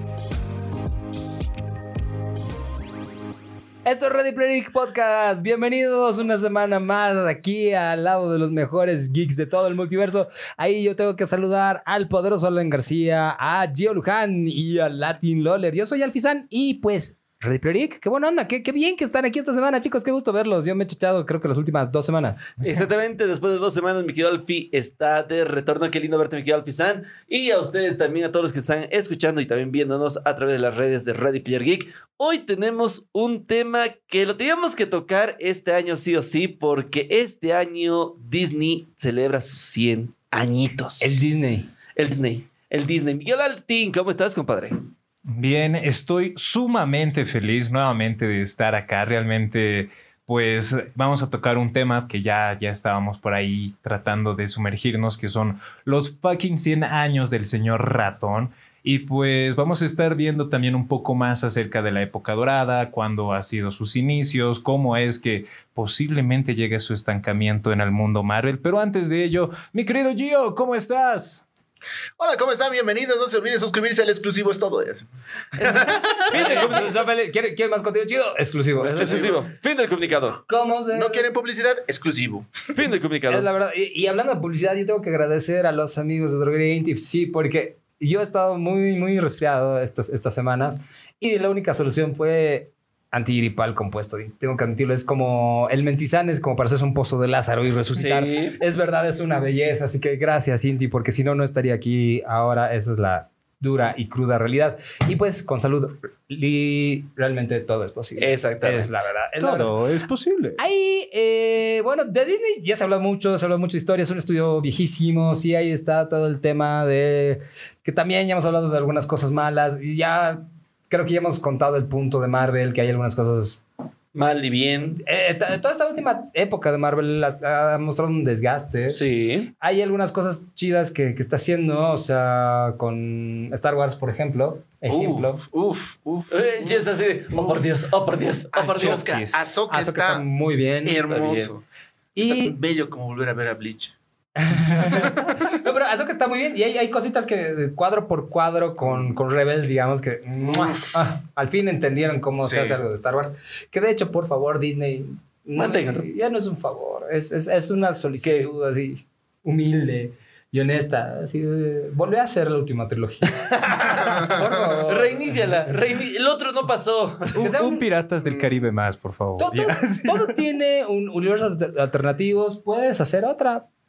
Esto es Ready Player Geek Podcast. Bienvenidos una semana más aquí al lado de los mejores geeks de todo el multiverso. Ahí yo tengo que saludar al poderoso Alan García, a Gio Luján y a Latin Loller. Yo soy Alfizan y pues Ready Player Geek, qué buena onda, qué, qué bien que están aquí esta semana, chicos, qué gusto verlos. Yo me he chachado creo que las últimas dos semanas. Exactamente, después de dos semanas, mi querido Alfi está de retorno. Qué lindo verte, mi querido Alfi-san. Y a ustedes también, a todos los que están escuchando y también viéndonos a través de las redes de Ready Player Geek. Hoy tenemos un tema que lo teníamos que tocar este año, sí o sí, porque este año Disney celebra sus 100 añitos. El Disney. El Disney. El Disney. Miguel Altín, ¿cómo estás, compadre? Bien, estoy sumamente feliz nuevamente de estar acá. Realmente, pues vamos a tocar un tema que ya, ya estábamos por ahí tratando de sumergirnos, que son los fucking 100 años del señor ratón. Y pues vamos a estar viendo también un poco más acerca de la época dorada, cuándo ha sido sus inicios, cómo es que posiblemente llegue su estancamiento en el mundo Marvel. Pero antes de ello, mi querido Gio, ¿cómo estás? Hola, ¿cómo están? Bienvenidos. No se olviden suscribirse al exclusivo, es todo. Fíjate cómo se son felices. ¿Quieren, quieren más contenido chido? Exclusivo. Exclusivo. Fin del comunicado. ¿Cómo se.? ¿No quieren publicidad? Exclusivo. Fin del comunicado. Es la verdad. Y, y hablando de publicidad, yo tengo que agradecer a los amigos de Droguería Intip, sí, porque yo he estado muy, muy resfriado estas, estas semanas y la única solución fue antigripal compuesto. Y tengo que admitirlo, es como el mentizán es como para hacerse un pozo de Lázaro y resucitar. Sí. Es verdad, es una belleza. Así que gracias, Inti, porque si no, no estaría aquí ahora. Esa es la dura y cruda realidad. Y pues con salud, li- realmente todo es posible. Exactamente. Es la verdad. Es la verdad. Claro, es posible. Ahí, eh, bueno, de Disney ya se habló mucho, se habló mucho de historia, es un estudio viejísimo, sí, ahí está todo el tema de que también ya hemos hablado de algunas cosas malas, y ya creo que ya hemos contado el punto de Marvel, que hay algunas cosas... Mal y bien. eh, t- toda esta última época de Marvel las- ha mostrado un desgaste. Sí. Hay algunas cosas chidas que, que está haciendo, o sea, con Star Wars, por ejemplo. Ejemplo. Uf, uf, uf. Eh, y es así de, oh por Dios, oh por Dios, oh por Dios. Azoka, Dios. Azoka Ahsoka está, está muy bien. hermoso. Está Y tan bello como volver a ver a Bleach. No, pero Azoka está muy bien. Y hay, hay cositas que eh, cuadro por cuadro con, con Rebels, digamos que ¡mua! Ah, al fin entendieron cómo se Sí. hace algo de Star Wars. Que de hecho, por favor, Disney, no- Manténganlo. Ya no es un favor, es, es- es una solicitud así humilde y honesta. Así de, volvé a hacer la última trilogía. por favor. Reiníciala. reini- el otro no pasó. Que Un, sea un un- Mm. Piratas del Caribe más, por favor. Todo, Ya. todo tiene un universo alter- alternativos. Puedes hacer otra.